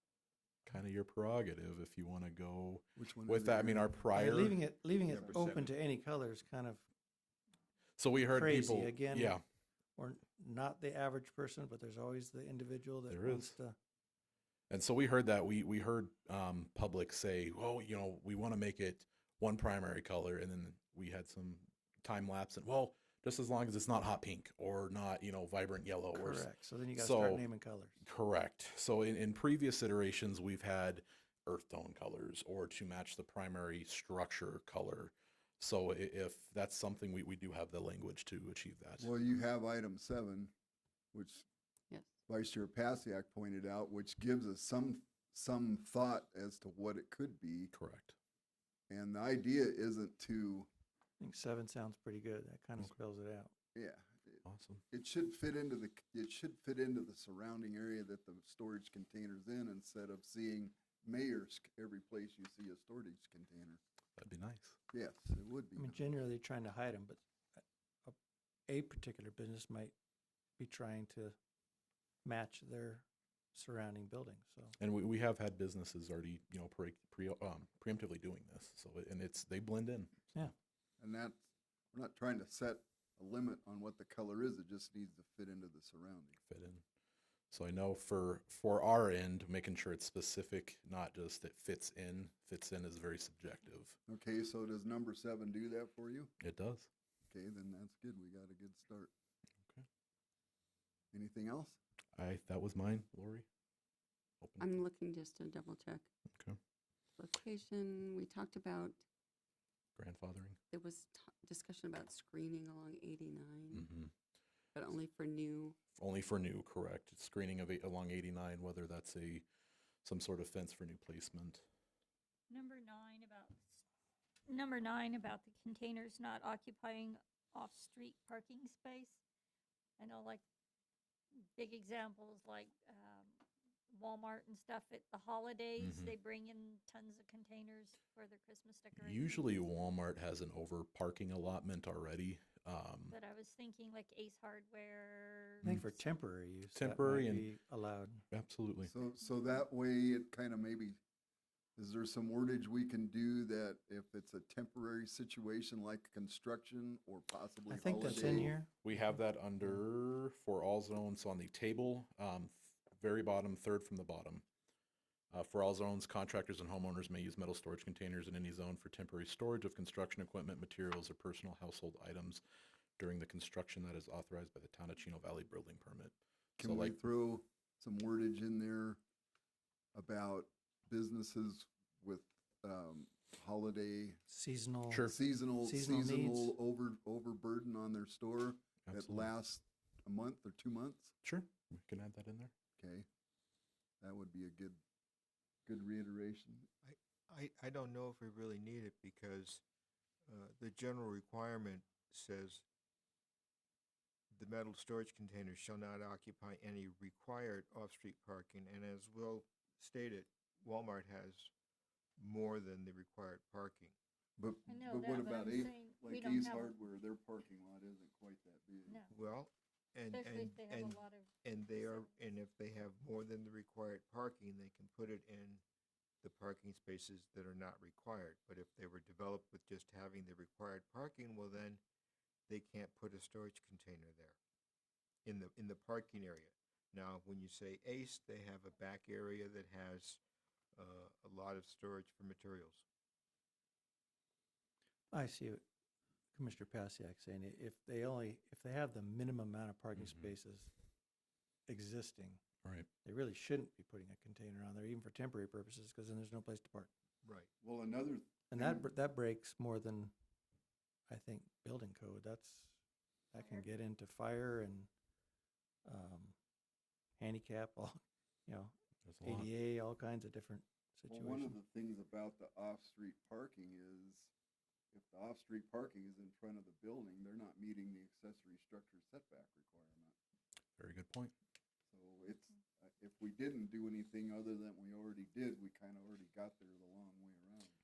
kind of your prerogative if you want to go Which one? with that. I mean, our I mean, prior. Leaving it, leaving it Yeah, open to any color is kind of, so we heard crazy people. again. Yeah, or not the average person, but there's always the individual that There wants is. to. and so we heard that. We we heard um, public say, "Well, you know, we want to make it one primary color," and then we had some time lapse and well, just as long as it's not hot pink or not, you know, vibrant yellow or s- Correct. So then you got to start so- naming colors. Correct. So in, in previous iterations, we've had earth tone colors or to match the primary structure color. So i- if that's something we, we do have the language to achieve that. Well, you have item seven, which Yes. Vice Chair Pasiak pointed out, which gives us some, some thought as to what it could be. Correct. And the idea isn't to, I think seven sounds pretty good. That kind of Okay. spells it out. yeah, Awesome. it should fit into the, it should fit into the surrounding area that the storage container's in instead of seeing mayor's every place you see a storage container. That'd be nice. Yes, it would be. I mean, generally trying to hide them, but a, a particular business might be trying to match their surrounding building. So And we, we have had businesses already, you know, pre, pre, um, preemptively doing this. So, it- and it's, they blend in. And that's, we're not trying to set a limit on what the color is, it just needs to fit into the surrounding. fit in. So I know for for our end, making sure it's specific, not just it fits in. Fits in is very subjective. Okay, so does number seven do that for you? It does. Okay, then that's good, we got a good start. Okay. Anything else? I that was mine, Lori. Open. I'm looking just to double check. Okay. Location, we talked about, grandfathering. there was t- discussion about screening along 89, Mm-hmm. but only for new, Only for new, correct? Screening of eight, along 89, whether that's a some sort of fence for new placement. Number nine about, number nine about the containers not occupying off-street parking space. I know like big examples like um, Walmart and stuff at the holidays, Mhm. they bring in tons of containers for their Christmas decorations. Usually, Walmart has an over parking allotment already. Um, But I was thinking like Ace Hardware. I think for s- temporary use, that might Hmm. Temporary and- be allowed. absolutely. So, so that way it kind of maybe, is there some wordage we can do that if it's a temporary situation like construction or possibly I holiday? think that's in here. We have that under for all zones on the table, um, very bottom, third from the bottom. Uh, for all zones, contractors and homeowners may use metal storage containers in any zone for temporary storage of construction equipment, materials, or personal household items during the construction that is authorized by the Town of Chino Valley Building Permit. So Can we like, throw some wordage in there about businesses with, um, holiday, Seasonal. Sure. seasonal, Seasonal needs. seasonal over, overburden on their store that absolutely. lasts a month or two months? sure, we can add that in there. Okay, that would be a good, good reiteration. I, I don't know if we really need it because uh, the general requirement says the metal storage containers shall not occupy any required off-street parking, and as Will stated, Walmart has more than the required parking. But, I know but that, what but about I'm Ace, saying we like don't Ace have- Hardware, their parking lot isn't quite that big. No, Well, and, especially and, if they have a and, lot of, and they are, and if they have more than the required parking, they can put it in the parking spaces that are not required. But if they were developed with just having the required parking, well then, they can't put a storage container there in the, in the parking area. Now, when you say ACE, they have a back area that has, uh, a lot of storage for materials. I see what Commissioner Pasiak saying. I- If they only, if they have the minimum amount of parking Mhm. spaces existing, All right. they really shouldn't be putting a container on there, even for temporary purposes, because then there's no place to park. Right. Well, another, And Mm-hmm. that, br- that breaks more than, I think, building code. That's, that can Fire. get into fire and, um, handicap, all, you know, There's a lot. ADA, all kinds of different well, one of situations. the things about the off-street parking is, if the off-street parking is in front of the building, they're not meeting the accessory structure setback requirement. Very good point. So it's, Mm. uh, if we didn't do anything other than we already did, we kind of already got there the long way around.